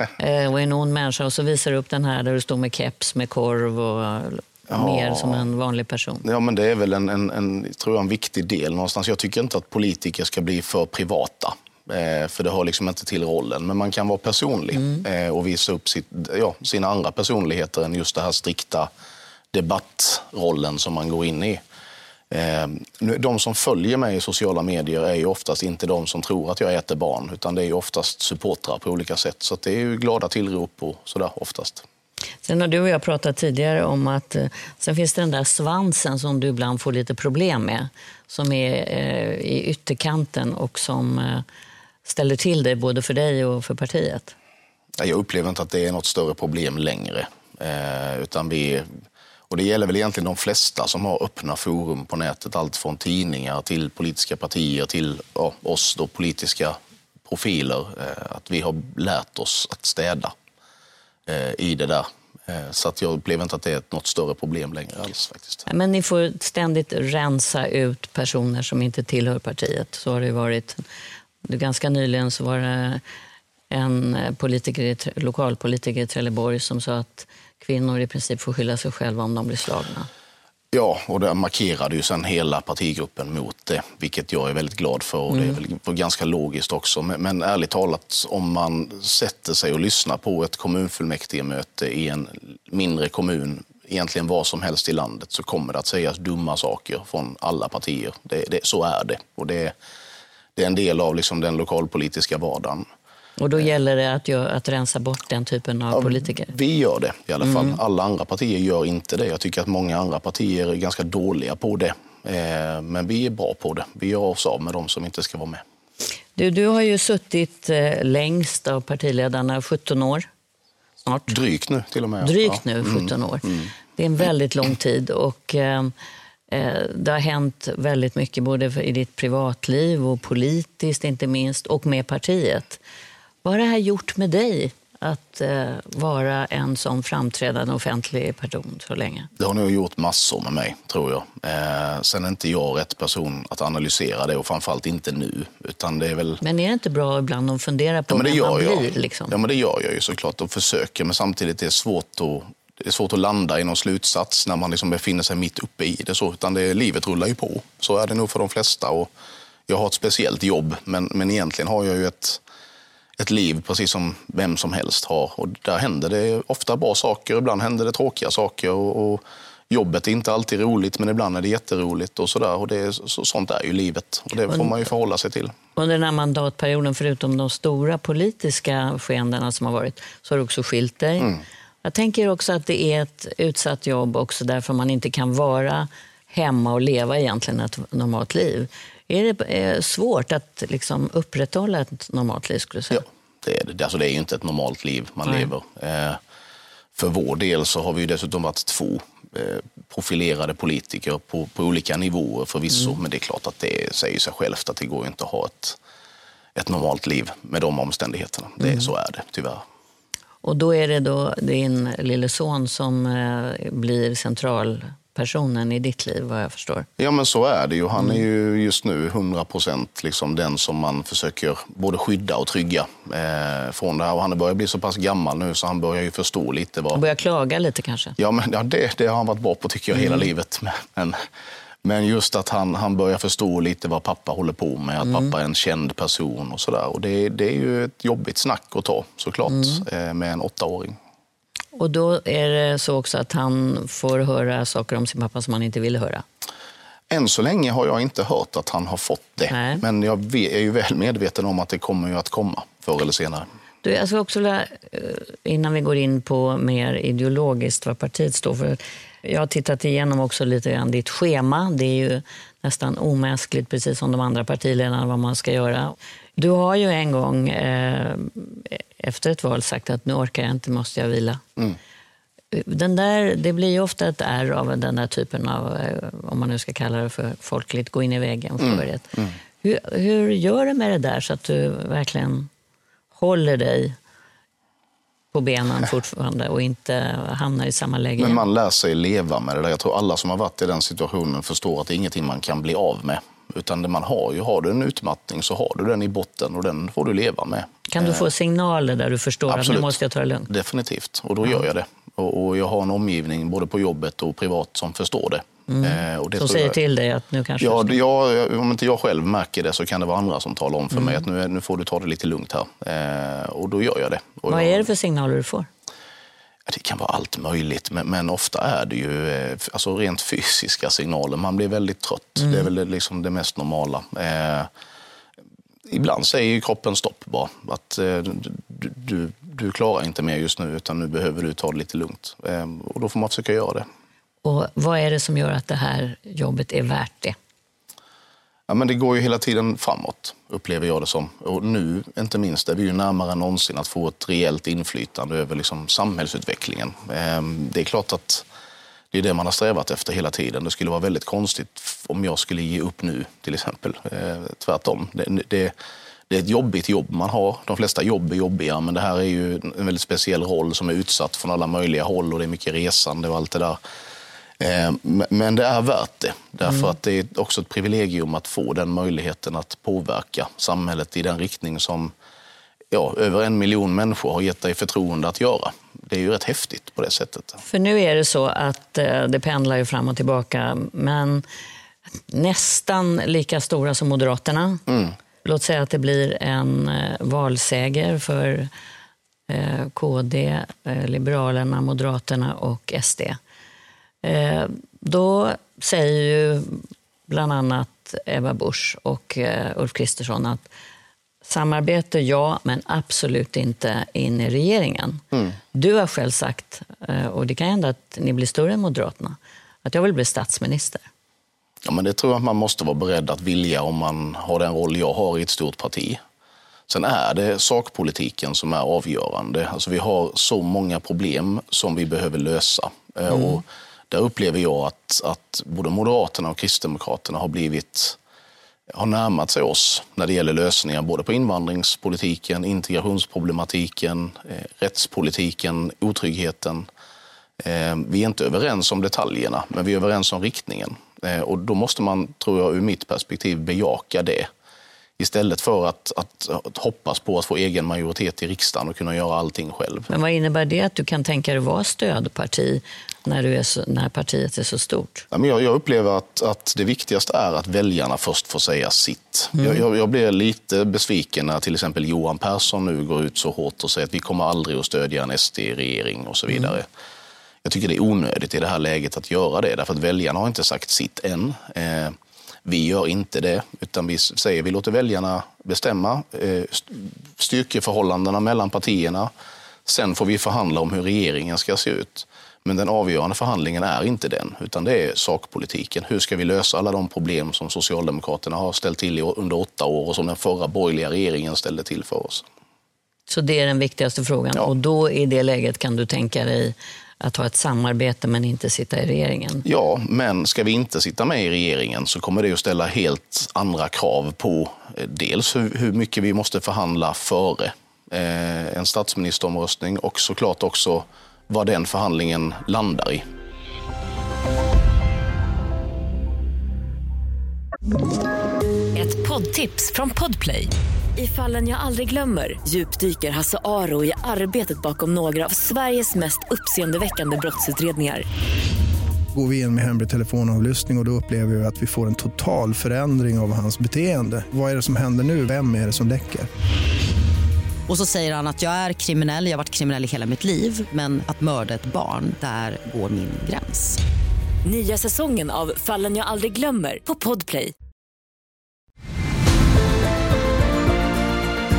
eh, och är någon människa och så visar du upp den här där du står med keps med korv och ja. mer som en vanlig person? Ja, men det är väl en, en, en, tror jag, en viktig del någonstans. Jag tycker inte att politiker ska bli för privata. Eh, för det har liksom inte till rollen. Men man kan vara personlig mm. eh, och visa upp sitt, ja, sina andra personligheter än just det här strikta debattrollen som man går in i. Eh, de som följer mig i sociala medier är ju oftast inte de som tror att jag äter barn, utan det är ju oftast supportrar på olika sätt. Så det är ju glada tillrop och sådär oftast. Sen har du och jag pratat tidigare om att eh, sen finns det den där svansen som du ibland får lite problem med, som är eh, i ytterkanten och som eh, ställer till det både för dig och för partiet. Jag upplever inte att det är något större problem längre. Eh, utan vi, och det gäller väl egentligen de flesta som har öppna forum på nätet. Allt från tidningar till politiska partier till ja, oss då, politiska profiler. Eh, att vi har lärt oss att städa eh, i det där. Eh, så att jag upplever inte att det är något större problem längre alls. faktiskt. Men ni får ständigt rensa ut personer som inte tillhör partiet. Så har det varit. Ganska nyligen så var det en eh, politiker, lokalpolitiker i Trelleborg som sa att kvinnor i princip får skylla sig själva om de blir slagna. Ja, och det markerade ju sen hela partigruppen mot det, vilket jag är väldigt glad för. Och mm. Det är mm. väl ganska logiskt också. Men, men ärligt talat, om man sätter sig och lyssnar på ett kommunfullmäktigemöte i en mindre kommun, egentligen var som helst i landet, så kommer det att sägas dumma saker från alla partier. Det, det, så är det. Och det, det är en del av liksom den lokalpolitiska vardagen. Och då gäller det att, gör, att rensa bort den typen av ja, politiker? Vi gör det i alla fall. Mm. Alla andra partier gör inte det. Jag tycker att många andra partier är ganska dåliga på det. Eh, men vi är bra på det. Vi gör oss av med de som inte ska vara med. Du, du har ju suttit eh, längst av partiledarna, 17 år snart. Drygt nu till och med. Drygt nu, 17 mm. år. Mm. Det är en väldigt lång tid. Och, eh, eh, det har hänt väldigt mycket både i ditt privatliv och politiskt inte minst och med partiet. Vad har det här gjort med dig? att eh, vara en sån framträdande offentlig person så länge? Det har nog gjort massor med mig, tror jag. Eh, sen är inte jag rätt person att analysera det och framförallt inte nu. Utan det är väl... Men är det inte bra ibland att fundera på ja, vem man jag. blir? Liksom? Ja, men det gör jag ju såklart och försöker. Men samtidigt är det svårt att det är svårt att landa i någon slutsats när man liksom befinner sig mitt uppe i det. Så, utan det, livet rullar ju på. Så är det nog för de flesta. Och jag har ett speciellt jobb, men, men egentligen har jag ju ett, ett liv precis som vem som helst har. Och där händer det ofta bra saker, ibland händer det tråkiga saker. Och, och jobbet är inte alltid roligt, men ibland är det jätteroligt. och, så där. och det, så, Sånt är ju livet och det får man ju förhålla sig till. Under den här mandatperioden, förutom de stora politiska skeendena som har varit, så har du också skilt dig. Mm. Jag tänker också att det är ett utsatt jobb också därför man inte kan vara hemma och leva egentligen ett normalt liv. Är det eh, svårt att liksom upprätthålla ett normalt liv? Skulle säga? Ja, det är det. Alltså, det är ju inte ett normalt liv man Nej. lever. Eh, för vår del så har vi dessutom varit två eh, profilerade politiker på, på olika nivåer förvisso. Mm. Men det är klart att det säger sig självt att det går inte att ha ett, ett normalt liv med de omständigheterna. Det, mm. Så är det tyvärr. Och då är det då din lille son som blir central personen i ditt liv, vad jag förstår. Ja, men så är det ju. Han är ju just nu 100 procent liksom den som man försöker både skydda och trygga eh, från det här. Och han börjar bli så pass gammal nu så han börjar ju förstå lite. Vad... Han börjar klaga lite kanske? Ja, men, ja det, det har han varit bra på tycker jag hela mm. livet. Men, men just att han, han börjar förstå lite vad pappa håller på med, att mm. pappa är en känd person och sådär. Och det, det är ju ett jobbigt snack att ta såklart mm. Eh, med en åttaåring. Och då är det så också att han får höra saker om sin pappa som han inte vill höra? Än så länge har jag inte hört att han har fått det. Nej. Men jag är ju väl medveten om att det kommer ju att komma förr eller senare. Du, jag ska också, eh, innan vi går in på mer ideologiskt vad partiet står för. Jag har tittat igenom också lite grann ditt schema. Det är ju nästan omänskligt, precis som de andra partiledarna, vad man ska göra. Du har ju en gång eh, efter ett val sagt att nu orkar jag inte, måste jag vila. Mm. Den där, det blir ju ofta ett är av den där typen av, eh, om man nu ska kalla det för folkligt, gå in i väggen mm. Mm. Hur, hur gör du med det där så att du verkligen håller dig på benen fortfarande och inte hamnar i samma läge? Men man lär sig leva med det där. Jag tror alla som har varit i den situationen förstår att det är ingenting man kan bli av med. Utan det man har ju, har du en utmattning så har du den i botten och den får du leva med. Kan du få eh, signaler där du förstår Absolut. att nu måste jag ta det lugnt? Definitivt, och då gör jag det. Och, jag har en omgivning, både på jobbet och privat, som förstår det. Mm. Eh, som säger jag, till dig att nu kanske ja, jag, Om inte jag själv märker det så kan det vara andra som talar om för mm. mig att nu, nu får du ta det lite lugnt här. Eh, och då gör jag det. Och Vad jag, är det för signaler du får? Det kan vara allt möjligt, men, men, ofta är det ju eh, alltså rent fysiska signaler. Man blir väldigt trött. Mm. Det är väl liksom det mest normala. Eh, ibland säger kroppen stopp bara. Att eh, du, du, du, klarar inte mer just nu, utan nu behöver du ta det lite lugnt. Eh, och då får man försöka göra det. Och vad är det som gör att det här jobbet är värt det? Ja, men det går ju hela tiden framåt, upplever jag det som. Och nu, inte minst, är vi ju närmare än någonsin att få ett rejält inflytande över liksom, samhällsutvecklingen. Ehm, det är klart att det är det man har strävat efter hela tiden. Det skulle vara väldigt konstigt om jag skulle ge upp nu, till exempel. Ehm, tvärtom. Det, det, det är ett jobbigt jobb man har. De flesta jobb är jobbiga, men det här är ju en väldigt speciell roll som är utsatt från alla möjliga håll och det är mycket resande och allt det där. Eh, men det är värt det, därför mm. att det är också ett privilegium att få den möjligheten att påverka samhället i den riktning som ja, över en miljon människor har gett dig förtroende att göra. Det är ju rätt häftigt på det sättet. För nu är det så att eh, det pendlar ju fram och tillbaka, men nästan lika stora som Moderaterna. Mm. Låt säga att det blir en eh, valseger för KD, Liberalerna, Moderaterna och SD. Eh, då säger ju bland annat Ebba Busch och eh, Ulf Kristersson att samarbete ja, men absolut inte in i regeringen. Mm. Du har själv sagt, eh, och det kan hända att ni blir större än Moderaterna, att jag vill bli statsminister. Ja, men det tror jag att man måste vara beredd att vilja om man har den roll jag har i ett stort parti. Sen är det sakpolitiken som är avgörande. Alltså vi har så många problem som vi behöver lösa. Mm. Och där upplever jag att, att både Moderaterna och Kristdemokraterna har blivit har närmat sig oss när det gäller lösningar både på invandringspolitiken, integrationsproblematiken, eh, rättspolitiken, otryggheten. Eh, vi är inte överens om detaljerna, men vi är överens om riktningen. Eh, och då måste man, tror jag, ur mitt perspektiv bejaka det. Istället för att, att, att, hoppas på att få egen majoritet i riksdagen och kunna göra allting själv. Men vad innebär det att du kan tänka dig vara stödparti när, du är så, när partiet är så stort? Ja, men jag, jag upplever att, att det viktigaste är att väljarna först får säga sitt. Mm. Jag, jag, jag blir lite besviken när till exempel Johan Persson nu går ut så hårt och säger att vi kommer aldrig att stödja en SD-regering och så vidare. Mm. Jag tycker det är onödigt i det här läget att göra det, därför att väljarna har inte sagt sitt än. Eh, vi gör inte det, utan vi säger vi låter väljarna bestämma eh, styrkeförhållandena mellan partierna. Sen får vi förhandla om hur regeringen ska se ut. Men den avgörande förhandlingen är inte den, utan det är sakpolitiken. Hur ska vi lösa alla de problem som Socialdemokraterna har ställt till under åtta år och som den förra borgerliga regeringen ställde till för oss? Så det är den viktigaste frågan. Ja. Och då i det läget kan du tänka dig att ha ett samarbete men inte sitta i regeringen? Ja, men ska vi inte sitta med i regeringen så kommer det att ställa helt andra krav på eh, dels hur, mycket vi måste förhandla före eh, en statsministeromröstning och såklart också vad den förhandlingen landar i. Ett poddtips från Podplay. I fallen jag aldrig glömmer djupdyker Hasse Aro i arbetet bakom några av Sveriges mest uppseendeväckande brottsutredningar går vi in med hemlig telefonavlyssning och, och då upplever vi att vi får en total förändring av hans beteende. Vad är det som händer nu? Vem är det som läcker? Och så säger han att jag är kriminell, jag har varit kriminell i hela mitt liv men att mörda ett barn, där går min gräns. Nya säsongen av Fallen jag aldrig glömmer på Podplay.